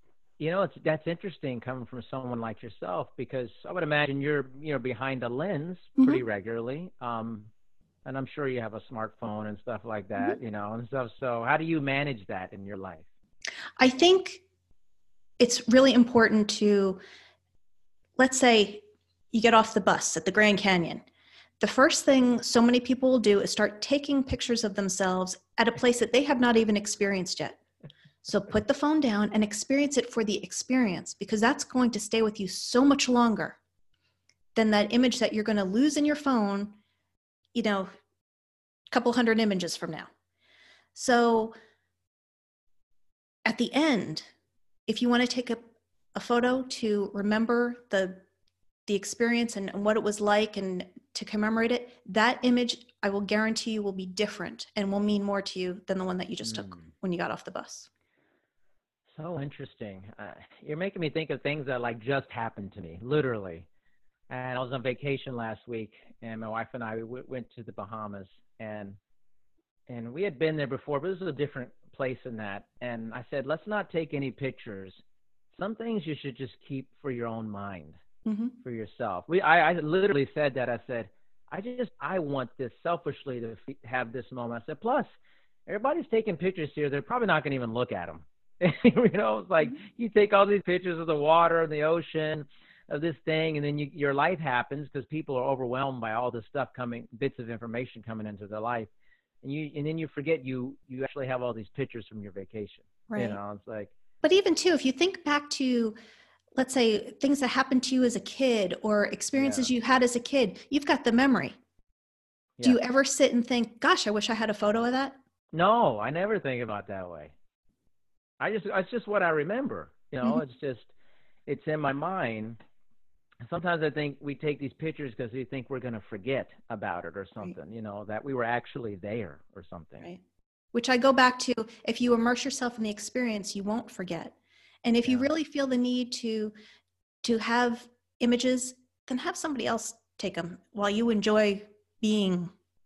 you know it's that's interesting coming from someone like yourself because i would imagine you're you know behind a lens pretty mm-hmm. regularly um and i'm sure you have a smartphone and stuff like that mm-hmm. you know and stuff so how do you manage that in your life i think it's really important to let's say you get off the bus at the grand canyon the first thing so many people will do is start taking pictures of themselves at a place that they have not even experienced yet. So put the phone down and experience it for the experience because that's going to stay with you so much longer than that image that you're going to lose in your phone, you know, a couple hundred images from now. So at the end, if you want to take a, a photo to remember the the experience and, and what it was like and to commemorate it, that image I will guarantee you will be different and will mean more to you than the one that you just mm. took when you got off the bus. So interesting. Uh, you're making me think of things that like just happened to me, literally. And I was on vacation last week, and my wife and I we w- went to the Bahamas, and and we had been there before, but this was a different place than that. And I said, let's not take any pictures. Some things you should just keep for your own mind mm-hmm. for yourself. We, I, I literally said that. I said, I just, I want this selfishly to have this moment. I said, plus, everybody's taking pictures here. They're probably not going to even look at them. you know, it's like mm-hmm. you take all these pictures of the water and the ocean of this thing, and then you, your life happens because people are overwhelmed by all this stuff coming, bits of information coming into their life, and you, and then you forget you, you actually have all these pictures from your vacation. Right. You know, it's like. But even too, if you think back to let's say things that happened to you as a kid or experiences yeah. you had as a kid you've got the memory yeah. do you ever sit and think gosh i wish i had a photo of that no i never think about that way i just it's just what i remember you know mm-hmm. it's just it's in my mind sometimes i think we take these pictures because we think we're going to forget about it or something right. you know that we were actually there or something. Right. Which i go back to if you immerse yourself in the experience you won't forget. And if yeah. you really feel the need to to have images then have somebody else take them while you enjoy being